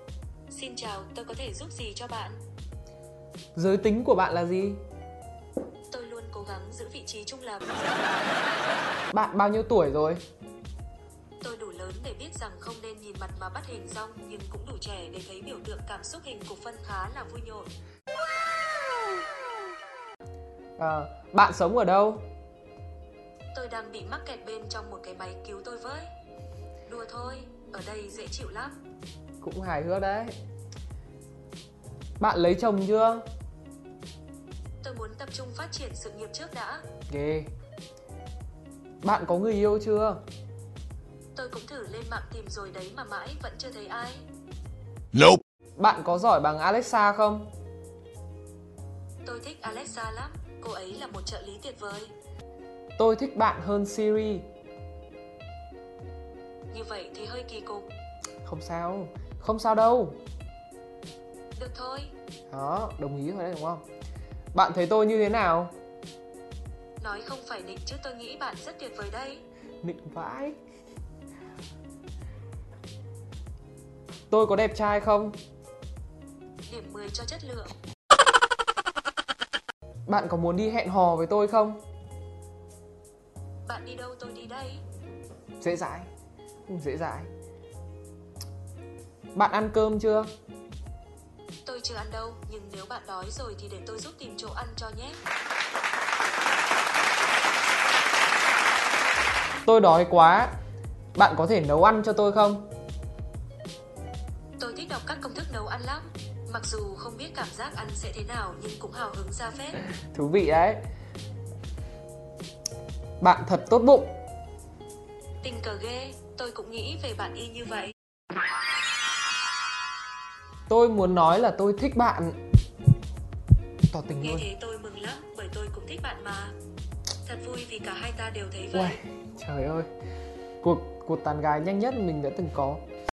Xin chào, tôi có thể giúp gì cho bạn? giới tính của bạn là gì? Tôi luôn cố gắng giữ vị trí trung lập. Bạn bao nhiêu tuổi rồi? Tôi đủ lớn để biết rằng không nên nhìn mặt mà bắt hình rong, nhưng cũng đủ trẻ để thấy biểu tượng cảm xúc hình của phân khá là vui nhộn. Ờ, bạn sống ở đâu? Tôi đang bị mắc kẹt bên trong một cái máy cứu tôi với. Đùa thôi, ở đây dễ chịu lắm. Cũng hài hước đấy. Bạn lấy chồng chưa? Tôi muốn tập trung phát triển sự nghiệp trước đã. Ghê. Bạn có người yêu chưa? Tôi cũng thử lên mạng tìm rồi đấy mà mãi vẫn chưa thấy ai. Nope. Bạn có giỏi bằng Alexa không? Tôi thích Alexa lắm, cô ấy là một trợ lý tuyệt vời. Tôi thích bạn hơn Siri. Như vậy thì hơi kỳ cục. Không sao, không sao đâu. Được thôi, Đó, đồng ý rồi đấy đúng không? Bạn thấy tôi như thế nào? nói không phải định chứ tôi nghĩ bạn rất tuyệt vời đây. Nịnh vãi. Tôi có đẹp trai không? Điểm 10 cho chất lượng. Bạn có muốn đi hẹn hò với tôi không? Bạn đi đâu tôi đi đây. Dễ dãi. Ừ, Dễ dãi. Bạn ăn cơm chưa? Tôi chưa ăn đâu, nhưng nếu bạn đói rồi thì để tôi giúp tìm chỗ ăn cho nhé. Tôi đói quá. Bạn có thể nấu ăn cho tôi không? Tôi thích đọc các công thức nấu ăn lắm. Mặc dù không biết cảm giác ăn sẽ thế nào nhưng cũng hào hứng ra phết. Thú vị đấy. Bạn thật tốt bụng. Tình cờ ghê, tôi cũng nghĩ về bạn y như vậy. Tôi muốn nói là tôi thích bạn. Tỏ tình Nghe luôn. thế tôi mừng lắm bởi tôi cũng thích bạn mà. Thật vui vì cả hai ta đều thấy vậy. Uầy, trời ơi. Cuộc cuộc tán gái nhanh nhất mình đã từng có.